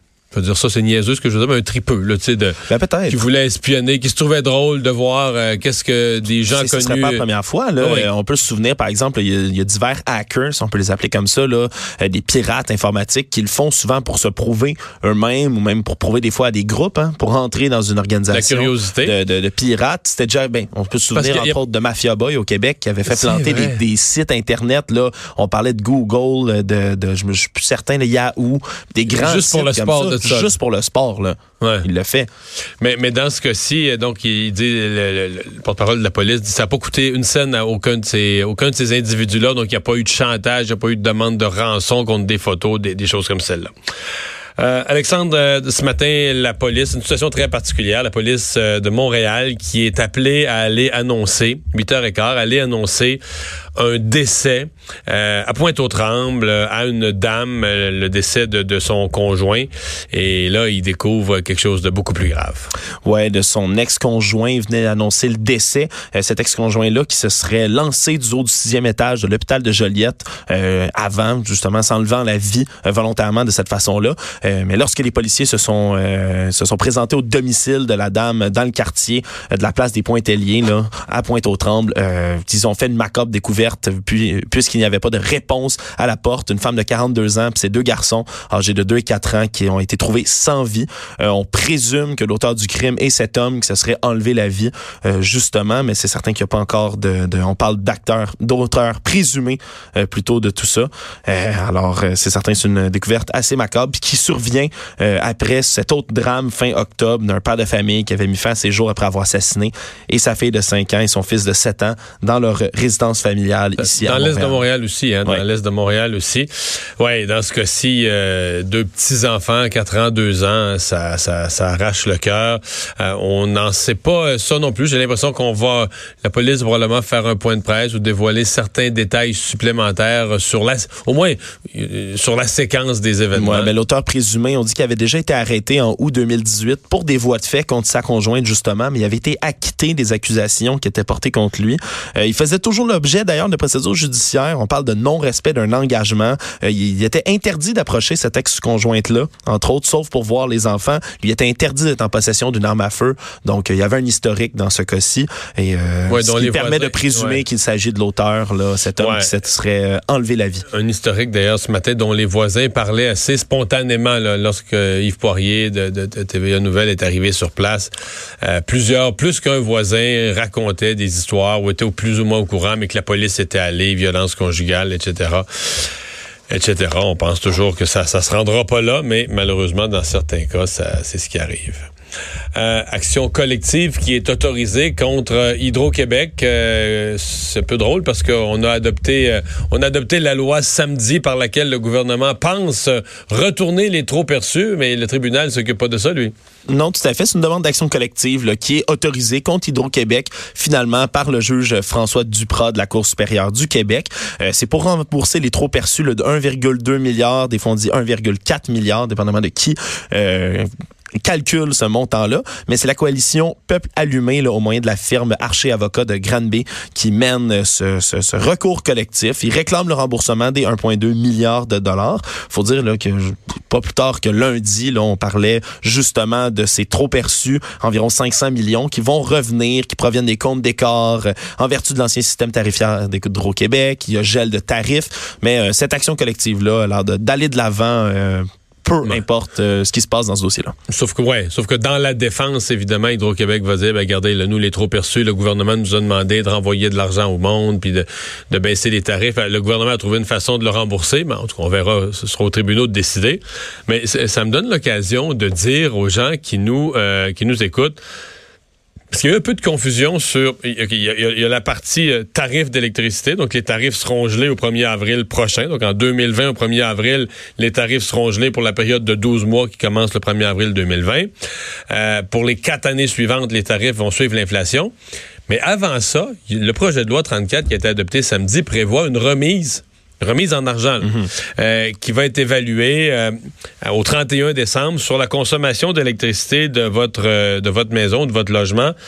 je veux dire ça, c'est niaiseux ce que je veux dire, mais un tripeux, là, tu sais, de, Ben, peut-être. qui voulait espionner, qui se trouvait drôle de voir euh, qu'est-ce que des gens C'est- Ce serait connus. pas la première fois. Là. Oui. Euh, On peut se souvenir, par exemple, il y, a, il y a divers hackers, si on peut les appeler comme ça, là, euh, des pirates informatiques qui le font souvent pour se prouver eux-mêmes ou même pour prouver des fois à des groupes, hein, pour entrer dans une organisation La curiosité. de, de- de pirates. C'était déjà, ben, on peut se souvenir a- entre autres de Mafia Boy au Québec qui avait fait planter des, sites internet. Là, on parlait de Google, euh, de, de je me je suis plus certain, de Yahoo, des grands Juste pour sites le comme sport ça, de ça. juste pour le sport là. Ouais. Il le fait. Mais, mais dans ce cas-ci, euh, donc, il dit, le, le- le porte-parole de la police dit ça n'a pas coûté une scène à aucun de ces, aucun de ces individus-là. Donc, il n'y a pas eu de chantage, il n'y a pas eu de demande de rançon contre des photos, des, des choses comme celle-là. Euh, Alexandre, euh, ce matin, la police, une situation très particulière, la police euh, de Montréal qui est appelée à aller annoncer, 8h15, aller annoncer un décès euh, à Pointe-aux-Trembles à une dame, euh, le décès de, son conjoint. Et là, il découvre quelque chose de beaucoup plus grave. Ouais, de son ex-conjoint. Il venait d'annoncer le décès. Euh, cet ex-conjoint-là qui se serait lancé du haut du sixième étage de l'hôpital de Joliette euh, avant, justement, s'enlevant la vie euh, volontairement de cette façon-là. Mais lorsque les policiers se sont se sont présentés au domicile de la dame dans le quartier de la place des Pointelliers, là, à Pointe-aux-Trembles, ils ont fait une macabre découverte puis, puisqu'il n'y avait pas de réponse à la porte. Une femme de 42 ans puis ses deux garçons âgés de 2 et 4 ans qui ont été trouvés sans vie. Euh, on présume que l'auteur du crime est cet homme qui se serait enlevé la vie, euh, justement, mais c'est certain qu'il n'y a pas encore de, de- On parle d'acteurs, d'auteurs présumés euh, plutôt de tout ça. Euh, alors, euh, c'est certain, c'est une découverte assez macabre qui survient euh, après cet autre drame fin octobre d'un père de famille qui avait mis fin à ses jours après avoir assassiné et sa fille de 5 ans et son fils de 7 ans dans leur résidence familiale ici à dans l'est de Montréal. Montréal aussi, hein, Ouais. dans l'est de Montréal aussi. Ouais, dans ce cas-ci, euh, deux petits enfants, 4 ans, 2 ans, ça, ça, ça arrache le cœur. Euh, on n'en sait pas euh, ça non plus. J'ai l'impression qu'on va, la police va probablement faire un point de presse ou dévoiler certains détails supplémentaires sur la, au moins euh, sur la séquence des événements. Ouais, ben, l'auteur présumé, on dit qu'il avait déjà été arrêté en août 2018 pour des voies de fait contre sa conjointe, justement, mais il avait été acquitté des accusations qui étaient portées contre lui. Euh, il faisait toujours l'objet, d'ailleurs, de procédures judiciaires. On parle de non-respect d'un engagement. Euh, il, il était interdit d'approcher cette ex-conjointe-là, entre autres, sauf pour voir les enfants. Il était interdit d'être en possession d'une arme à feu. Donc, euh, il y avait un historique dans ce cas-ci. Et euh, Ouais, ce dont qui permet voisins- de présumer ouais. qu'il s'agit de l'auteur, là, cet homme Ouais. qui se serait enlevé la vie. un historique d'ailleurs ce matin dont les voisins parlaient assez spontanément là, lorsque Yves Poirier de, de- de TVA Nouvelle est arrivé sur place. Euh, plusieurs, plus qu'un voisin racontait des histoires ou était au plus ou moins au courant, mais que la police était allée, violence conjugale, etc. etc. On pense toujours que ça ça se rendra pas là, mais malheureusement, dans certains cas, c'est ce qui arrive. Euh, action collective qui est autorisée contre euh, Hydro-Québec. Euh, c'est peu drôle parce qu'on a adopté on a adopté la loi samedi par laquelle le gouvernement pense retourner les trop perçus, mais le tribunal s'occupe pas de ça, lui. Non, tout à fait. C'est une demande d'action collective qui est autorisée contre Hydro-Québec, finalement, par le juge François Duprat de la Cour supérieure du Québec. C'est pour rembourser les trop perçus de 1,2 milliard, des fonds dit 1,4 milliard, dépendamment de qui. Calcule ce montant-là, mais c'est la coalition Peuple allumé là, au moyen de la firme Archer Avocat de Granby qui mène ce, ce- ce recours collectif. Ils réclament le remboursement des 1,2 milliards de dollars. Faut dire là, que pas plus tard que lundi, là, on parlait justement de ces trop perçus, environ 500 millions, qui vont revenir, qui proviennent des comptes d'écart euh, en vertu de l'ancien système tarifaire d'Hydro-Québec. Il y a gel de tarifs, mais euh, cette action collective-là d'aller de l'avant. euh, peu importe euh, ce qui se passe dans ce dossier-là. Sauf que ouais, sauf que dans la défense, évidemment, Hydro-Québec va dire, ben, regardez, là, nous les trop perçus, le gouvernement nous a demandé de renvoyer de l'argent au monde, puis de, de baisser les tarifs. Le gouvernement a trouvé une façon de le rembourser, mais en tout cas, on verra, ce sera aux tribunaux de décider. Mais ça me donne l'occasion de dire aux gens qui nous euh, qui nous écoutent. Parce qu'il y a un peu de confusion sur. Il y a la partie euh, tarif d'électricité. Donc, les tarifs seront gelés au 1er avril prochain. Donc, en 2020, au 1er avril, les tarifs seront gelés pour la période de 12 mois qui commence le 1er avril 2020. Euh, pour les quatre années suivantes, les tarifs vont suivre l'inflation. Mais avant ça, le projet de loi 34 qui a été adopté samedi prévoit une remise remise en argent, là, euh, qui va être évaluée euh, au 31 décembre sur la consommation d'électricité de votre euh, de votre maison, de votre logement,